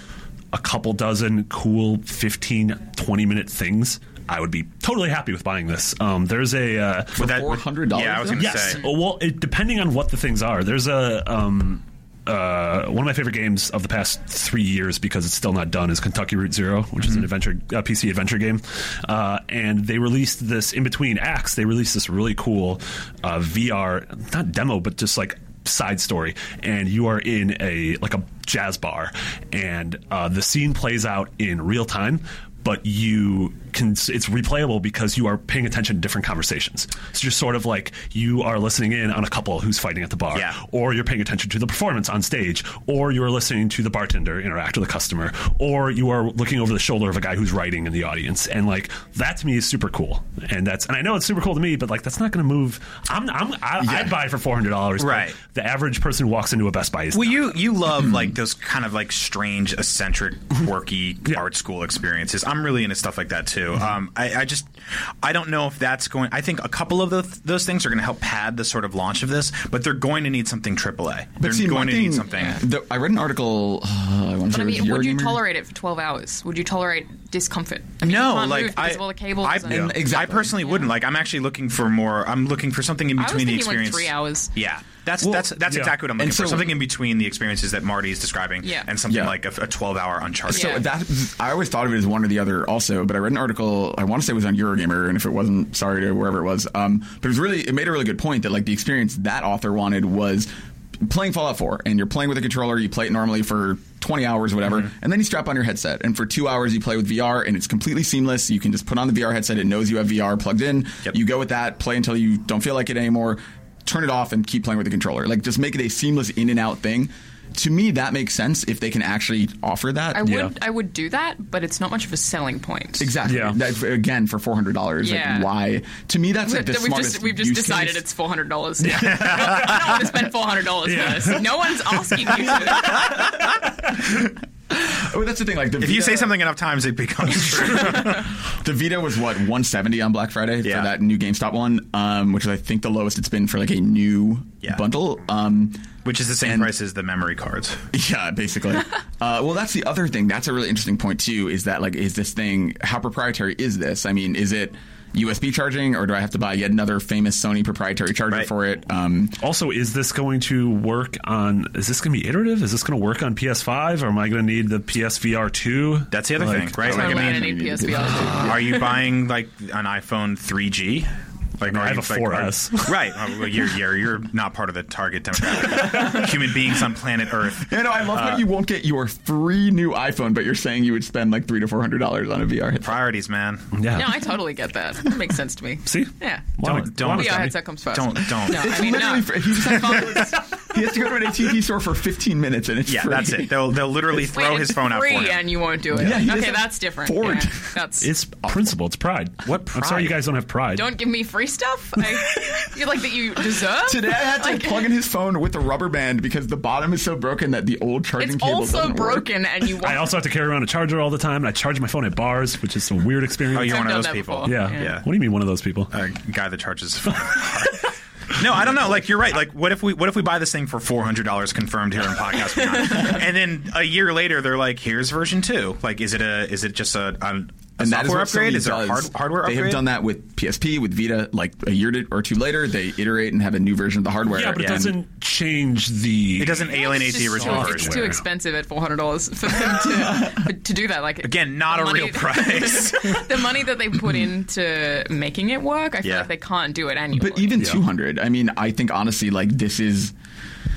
a couple dozen cool 15 20 minute things, I would be totally happy with buying this. Um, there's a uh, Would that- $400 Yeah, I was going to Yes. say. Oh, Well, it, depending on what the things are, there's a um, uh, one of my favorite games of the past three years because it's still not done is Kentucky Route Zero, which is an adventure uh, PC adventure game, uh, and they released this in between acts. They released this really cool uh, VR not demo, but just like side story and you are in a like a jazz bar and uh, the scene plays out in real time but you can it's replayable because you are paying attention to different conversations so you're sort of like you are listening in on a couple who's fighting at the bar Yeah. or you're paying attention to the performance on stage or you're listening to the bartender interact with a customer or you are looking over the shoulder of a guy who's writing in the audience and like that to me is super cool and that's and i know it's super cool to me but like that's not going to move i'm i'm I, i'd buy it for $400 but Right. the average person who walks into a best buy is Well, you you love Hmm. like those kind of like strange, eccentric, quirky art school experiences. I'm really into stuff like that too. Mm-hmm. Um, I, I just I don't know if that's going. I think a couple of those, those things are going to help pad the sort of launch of this, but they're going to need something AAA. they're see, going my to need thing- something. the- I read an article. Uh, I want to But say I it was mean, would you Eurogamer. tolerate it for 12 hours? Would you tolerate discomfort? I mean, no, you can't like move I, because of all the cables. I, and- yeah. Exactly. I personally wouldn't. Like, I'm actually looking for more. I'm looking for something in I was between the thinking, like, experience. three hours. Yeah, that's that's that's yeah. exactly what I'm looking so- for. Something in between the experiences that Marty is describing, Yeah. and something Yeah. like a, a 12 hour uncharted. So Yeah. that I always thought of it as one or the other, also. But I read an article. I want to say it was on Eurogamer, and if it wasn't, sorry to wherever it was. Um, but it was really it made a really good point that like the experience that author wanted was playing Fallout 4, and you're playing with a controller. You play it normally for 20 hours, whatever, and then you strap on your headset, and for two hours you play with VR, and it's completely seamless. You can just put on the VR headset; it knows you have VR plugged in. Yep. You go with that, play until you don't feel like it anymore. Turn it off and keep playing with the controller. Like just make it a seamless in and out thing. To me, that makes sense if they can actually offer that. I Yeah. would, I would do that, but it's not much of a selling point. Exactly. Yeah. That- again, for four hundred dollars, Yeah. like why? To me, that's like the we've smartest. just we've just use decided case. it's four hundred dollars. I don't want to spend four hundred dollars Yeah. for this. No one's asking you. To. Oh, that's the thing. Like the If Vita, you say something enough times, it becomes true. the Vita was what one seventy on Black Friday Yeah. for that new GameStop one, um, which is I think the lowest it's been for like a new Yeah. bundle. Um, Which is the same price as the memory cards. Yeah, basically. uh, well, that's the other thing. That's a really interesting point too. Is that like, is this thing how proprietary is this? I mean, is it USB charging, or do I have to buy yet another famous Sony proprietary charger Right. for it? Um, Also, is this going to work on? Is this going to be iterative? Is this going to work on PS5? Or am I going to need the PSVR two? That's the other Like, thing, right? Totally Like, I gonna mean, need PSVR. are you buying like an iPhone 3G? Like, are I have you, a 4S. are- right? Oh, well, you're, you're you're not part of the target demographic. Human beings on planet Earth. You know, I love Uh, how you won't get your free new iPhone, but you're saying you would spend like three to four hundred dollars on a VR headset. Priorities, man. Yeah. No, I totally get that. That makes sense to me. See? Yeah. Why Don't don't. VR headset comes first. Don't don't. No, I mean Literally, no. for- he, just has to go, he has to go to an AT&T store for 15 minutes, and it's Yeah, free. that's it. They'll they'll literally Wait, throw it's his phone out for free him. and you won't do it. Yeah, he okay, doesn't that's different. afford- Yeah, that's It's principle. It's pride. What I'm sorry, pride? you guys don't have pride. don't give me free stuff. I, you like that you deserve. Today I had to Like- plug in his phone with a rubber band because the bottom is so broken that the old charging It's cable also doesn't work. broken, and you. I want also have to carry around a charger all the time, and I charge my phone at bars, which is a weird experience. Oh, you're I've one of done those that people. before. yeah. Yeah. Yeah. Uh, What do you mean one of those people? a guy that charges his phone. No, I don't know. Like you're right. Like what if we what if we buy this thing for four hundred dollars confirmed here in podcast, Beyond? and then a year later they're like, here's version two. Like is it a is it just a, an- a And that is software what upgrade? Sony Is it a does. hard, hardware They upgrade? have done that with PSP, with Vita. Like a year to, or two later, they iterate and have a new version of the hardware. yeah, but it And- doesn't change the. It doesn't alienate It's the just original too- version. It's too expensive at four hundred dollars for them to for- to do that. Like Again, not the a money real that- price. the money that they put into making it work, I feel Yeah. like they can't do it annually. But even 200, I mean, I think honestly, like, this is,